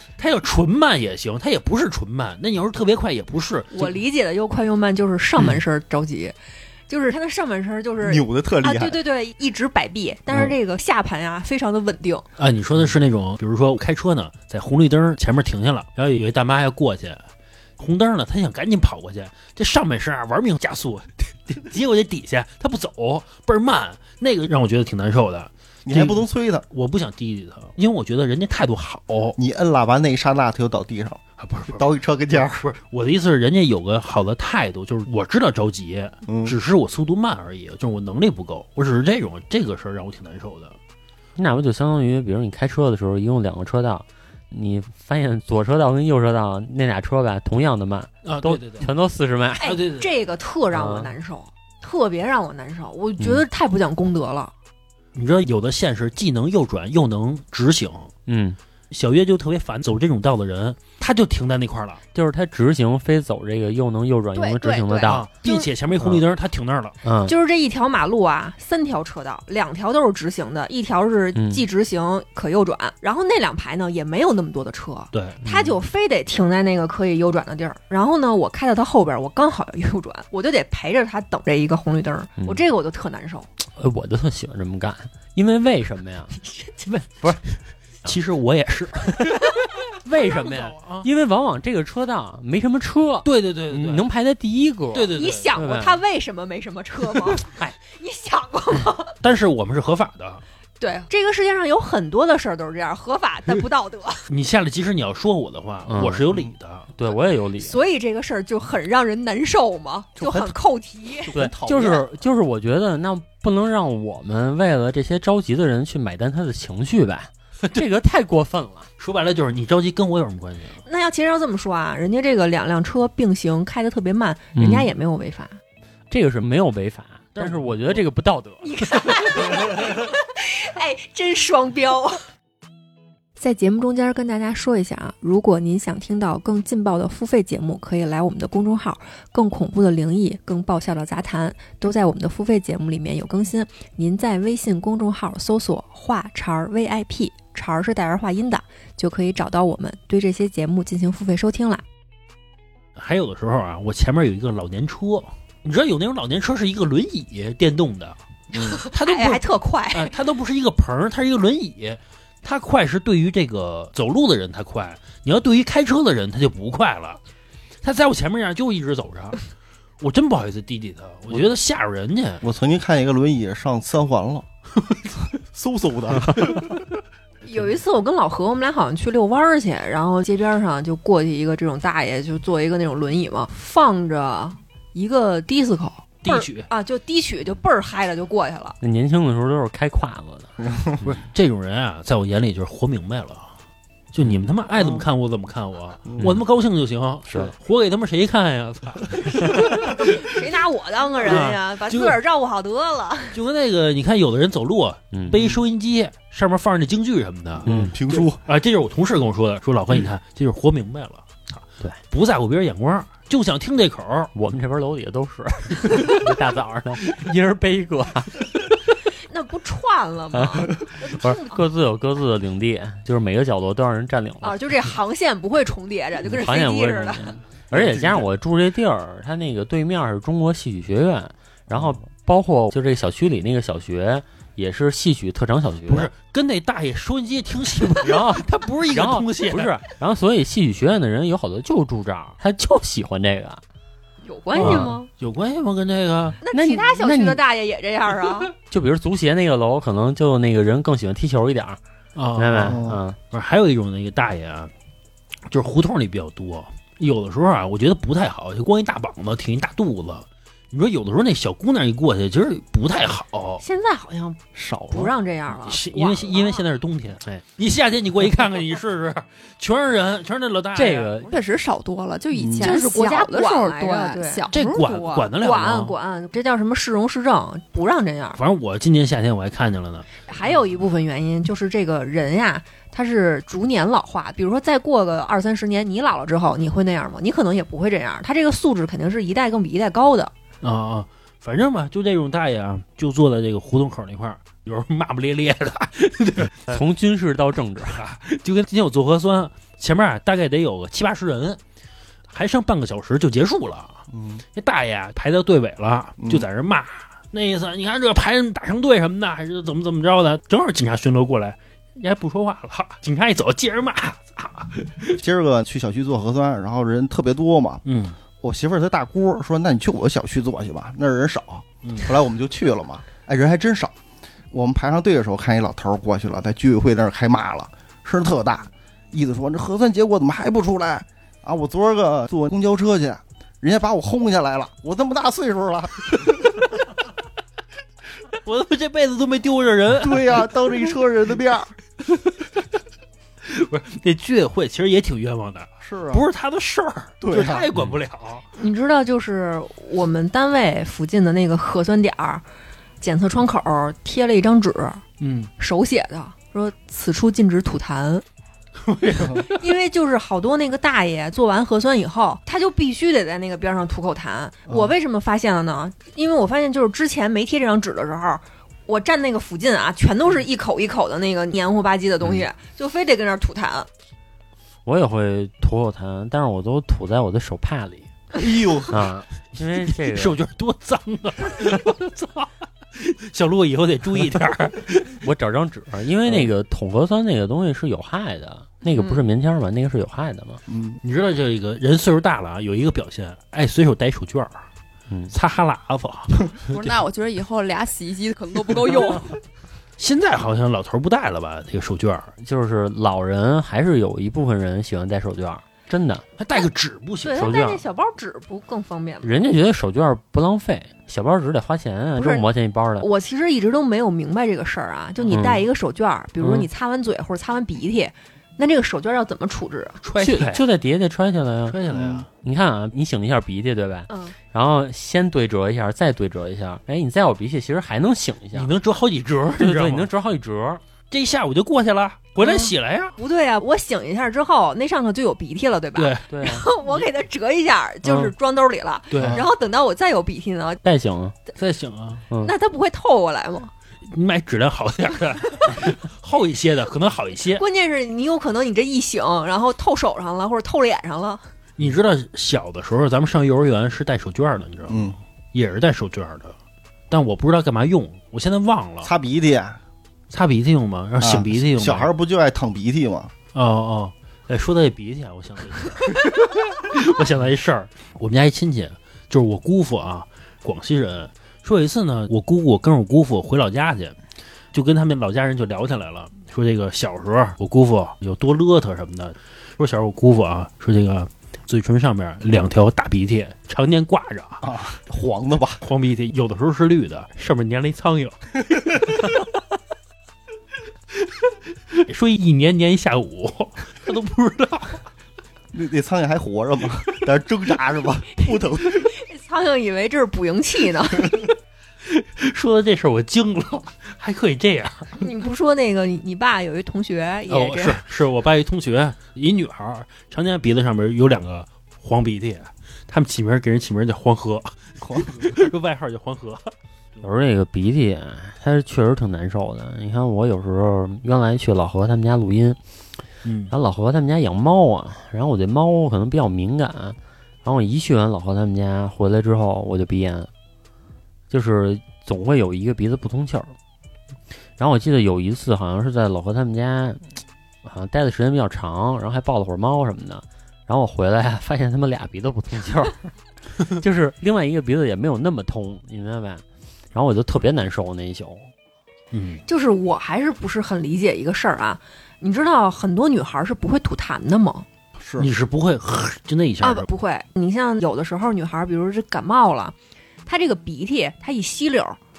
他要纯慢也行，他也不是纯慢，那你要是特别快也不是， 我理解的又快又慢就是上半身着急，就是他的上半身就是扭的特厉啊，害，对对对，一直摆臂，但是这个下盘呀、非常的稳定。啊，你说的是那种，比如说我开车呢，在红绿灯前面停下了，然后有一大妈要过去，红灯了，他想赶紧跑过去，这上半身啊玩命加速， 结果这底下他不走，倍儿慢，那个让我觉得挺难受的。你还不能催他，我不想滴滴他，因为我觉得人家态度好你摁喇叭那一刹那他就倒地上了，啊，不是不是倒一车跟前儿。不是，我的意思是人家有个好的态度，就是我知道着急，嗯，只是我速度慢而已，就是我能力不够，我只是这种这个事儿让我挺难受的。你那不就相当于，比如你开车的时候，一共两个车道，你发现左车道跟右车道那俩车吧，同样的慢，啊，都对对对，全都四十迈。啊对对嗯对，哎这个特让我难受，特别让我难受，我觉得太不讲公德了。你知道有的线是既能右转又能直行，嗯，小月就特别烦走这种道的人，他就停在那块儿了就是它直行非走这个又能右转又能直行的道。啊，就并是且前面一红绿灯，他停那儿了。嗯，就是这一条马路啊，三条车道，两条都是直行的，一条是嗯既直行可右转，然后那两排呢也没有那么多的车，对，他就非得停在那个可以右转的地儿。然后呢，我开到他后边，我刚好要右转，我就得陪着他等这一个红绿灯儿嗯，我这个我就特难受。哎我就特喜欢这么干，因为为什么呀？其实我也是，为什么呀？啊？因为往往这个车道没什么车， 对对对对，你对能排在第一格。对对对，你想过对吧他为什么没什么车吗？嗨，你想过嗯吗？但是我们是合法的。 对，这个世界上有很多的事儿都是这样，合法但不道德，你下来，即使你要说我的话，嗯我是有理的。对，我也有理。所以这个事儿就很让人难受嘛，就很扣题。对很讨，厌就是就是，我觉得那不能让我们为了这些着急的人去买单他的情绪吧，这个太过分了。说白了就是你着急跟我有什么关系啊？那要其实要这么说啊，人家这个两辆车并行开的特别慢，人家也没有违法。这个是没有违法，但是我觉得这个不道德。哎，真双标。 在节目中间跟大家说一下啊，如果您想听到更劲爆的付费节目，可以来我们的公众号“更恐怖的灵异”、“更爆笑的杂谈”，都在我们的付费节目里面有更新。您在微信公众号搜索“话茬儿 VIP”，茬儿是带儿化音的，就可以找到我们，对这些节目进行付费收听啦。还有的时候啊，我前面有一个老年车，你知道有那种老年车是一个轮椅电动的，嗯它都不是、特快，哎，它都不是一个棚儿，它是一个轮椅。它快是对于这个走路的人它快，你要对于开车的人它就不快了。它在我前面这样就一直走着，我真不好意思滴滴它，我觉得吓着人家。我曾经看一个轮椅上三环了， 嗖嗖的，有一次，我跟老何，我们俩好像去遛弯儿去，然后街边上就过去一个这种大爷，就坐一个那种轮椅嘛，放着一个 disco 低曲啊，就低曲就倍儿嗨了，就过去了。那年轻的时候都是开胯子的，这种人啊，在我眼里就是活明白了，就你们他妈爱怎么看我怎么看我，嗯我他妈高兴就行，嗯是活给他们谁看呀？操！谁拿我当个人啊呀？把自个儿照顾好得了。就跟那个，你看有的人走路啊嗯，背收音机，上面放着那京剧什么的，嗯评书啊，这就是我同事跟我说的，说老何，你看，这就是活明白了，啊对，不在乎别人眼光，就想听这口儿，我们这边楼底下都是， 大早上的， 一人背一个，那不串了吗？ 不是各自有各自的领地，就是每个角落都让人占领了啊，，就这航线不会重叠着，就跟这行飞业不机会似的。中间。而且加上我住这地儿，它那个对面是中国戏曲学院，然后包括就这小区里那个小学也是戏曲特长小学，不是跟那大爷收音机听戏 不一然样，后他不是一个然后东西，不是，然后所以戏曲学院的人有好多就住这儿，他就喜欢这个。有关啊系吗？有关系吗？跟这 个那那你其他小那区你的大爷也这样啊？就比如足协那个楼，可能就那个人更喜欢踢球一点儿，啊明白没？哦嗯，不是，还有一种那个大爷啊，就是胡同里比较多，有的时候啊，我觉得不太好，就光一大膀子挺一大肚子，你说有的时候那小姑娘一过去，其实不太好。 现在好像少了不让这样了是，因为因为现在是冬天，哎，你夏天你过去看看，你试试，全是人，全是那老大爷。这个 确实少多了，嗯就以前就是国家小的时候管来着多，对小这时候管多管得了吗？管管，这叫什么市容市政，不让这样。反正我今年夏天我还看见了呢，还有一部分原因就是这个人呀，他是逐年老化。比如说，再过个二三十年，你老了之后，你会那样吗？你可能也不会这样。他这个素质肯定是一代更比一代高的。啊啊，反正吧，就这种大爷啊，就坐在这个胡同口那块儿，有时候骂骂咧咧的， 从军事到政治，就跟今天我做核酸，前面啊大概得有个七八十人，还剩半个小时就结束了。嗯，那大爷啊排到队尾了，嗯就在那骂，那意思你看这排打成队什么的，还是 怎么怎么着的。正好警察巡逻过来，人家不说话了，警察一走接着骂，操今儿个去小区做核酸，然后人特别多嘛，嗯我媳妇儿她大姑说：“那你去我小区做去吧，那儿人少。嗯”后来我们就去了嘛，哎，人还真少。我们排上队的时候，看一老头儿过去了，在居委会那儿开骂了，声儿特大，意思说这核酸结果怎么还不出来啊？我昨儿个坐公交车去，人家把我轰下来了，我这么大岁数 了， 我他妈这辈子都没丢过这人。对呀、当着一车人的面儿， 这居委会其实也挺冤枉的，是啊，不是他的事儿，对啊就是他也管不了。嗯你知道，就是我们单位附近的那个核酸点儿检测窗口儿贴了一张纸，嗯，手写的，说此处禁止吐痰。 因为就是好多那个大爷做完核酸以后，他就必须得在那个边上吐口痰。哦我为什么发现了呢？因为我发现就是之前没贴这张纸的时候，我站那个附近啊，全都是一口一口的那个黏糊吧唧的东西，嗯就非得跟那儿吐痰。我也会吐口痰，但是我都吐在我的手帕 里哎呦，啊，因为这 个手绢多脏 啊！我操！小鹿以后得注意点 儿。我找张纸，因为那个捅核酸那个东西是有害的，那个不是棉签儿嘛，那个是有害的嘛。嗯，你知道这个人岁数大了啊，有一个表现，爱随手带手绢儿，嗯擦哈喇子。不是，那我觉得以后俩洗衣机可能都不够用。现在好像老头儿不戴了吧？这个手绢儿，就是老人还是有一部分人喜欢戴手绢儿，真的，还带个纸不行对，他手绢带那小包纸不更方便吗？人家觉得手绢儿不浪费，小包纸得花钱啊，不是这五毛钱一包的。 我其实一直都没有明白这个事儿啊，就你带嗯一个手绢儿，比如说嗯你擦完嘴或者擦完鼻涕，那这个手绢儿要怎么处置啊？揣起就来，就在底下得揣起来啊！揣起来啊！你看啊，你擤了一下鼻涕，对吧？嗯，然后先对折一下，再对折一下。哎，你再有鼻涕，其实还能擤一你下。能折好几折儿，对你知对，道你能吗？折好几折。这一下午就过去了，回来洗来呀。不对啊，我醒一下之后，那上头就有鼻涕了，对吧？对嗯对啊， 我给它折一下，就是装兜里了。对嗯然后等到我再有鼻涕呢，嗯带醒啊。再醒啊！那它不会透过来吗？你买质量好点儿的， 厚一些的可能好一些。关键是你有可能你这一醒，然后透手上了，或者透脸上了。你知道小的时候咱们上幼儿园是带手绢儿的，你知道吗？嗯，也是带手绢儿的，但我不知道干嘛用，我现在忘了。擦鼻涕，擦鼻涕用吗？然后擤鼻涕用吗、小孩儿不就爱淌鼻涕吗？哦哦，哎，说到这鼻涕啊，我想到一事儿 我想到一事儿，我们家一亲戚，就是我姑父啊，广西人。说有一次呢，我姑姑跟着我姑父回老家去，就跟他们老家人就聊起来了，说这个小时候我姑父有多邋遢什么的。说小时候我姑父啊，说这个嘴唇上面两条大鼻涕常年挂着，黄的吧？黄鼻涕，有的时候是绿的，上面粘了一苍蝇。 说一年粘一下午，他都不知道。那那苍蝇还活着吗？ 在那儿挣扎是吧？扑腾。这苍蝇以为这是捕蝇器 呢。说到这事儿，我惊了，还可以这样。你不说那个你你爸有一同学也哦，这样，是是，我爸一同学，一女孩儿，常年鼻子上面有两个黄鼻涕，他们起名儿给人起名儿叫 黄河，黄说外号叫黄河。有时候这个鼻涕啊，它是确实挺难受的。你看我有时候原来去老何他们家录音， 嗯然，后老何他们家养猫啊，然后我对猫可能比较敏感，然后我一去完老何他们家回来之后，我就鼻炎，就是总会有一个鼻子不通气儿。然后我记得有一次好像是在老何他们家，好像待的时间比较长，然后还抱了会儿猫什么的。然后我回来发现他们俩鼻子不通气儿， 就是另外一个鼻子也没有那么通，你明白吧？然后我就特别难受那一宿。嗯，就是我还是不是很理解一个事儿啊。你知道很多女孩是不会吐痰的吗？是你是不会 就那一下啊，儿不是吧，不会。你像有的时候女孩，比如这感冒了，她这个鼻涕，她一吸溜儿，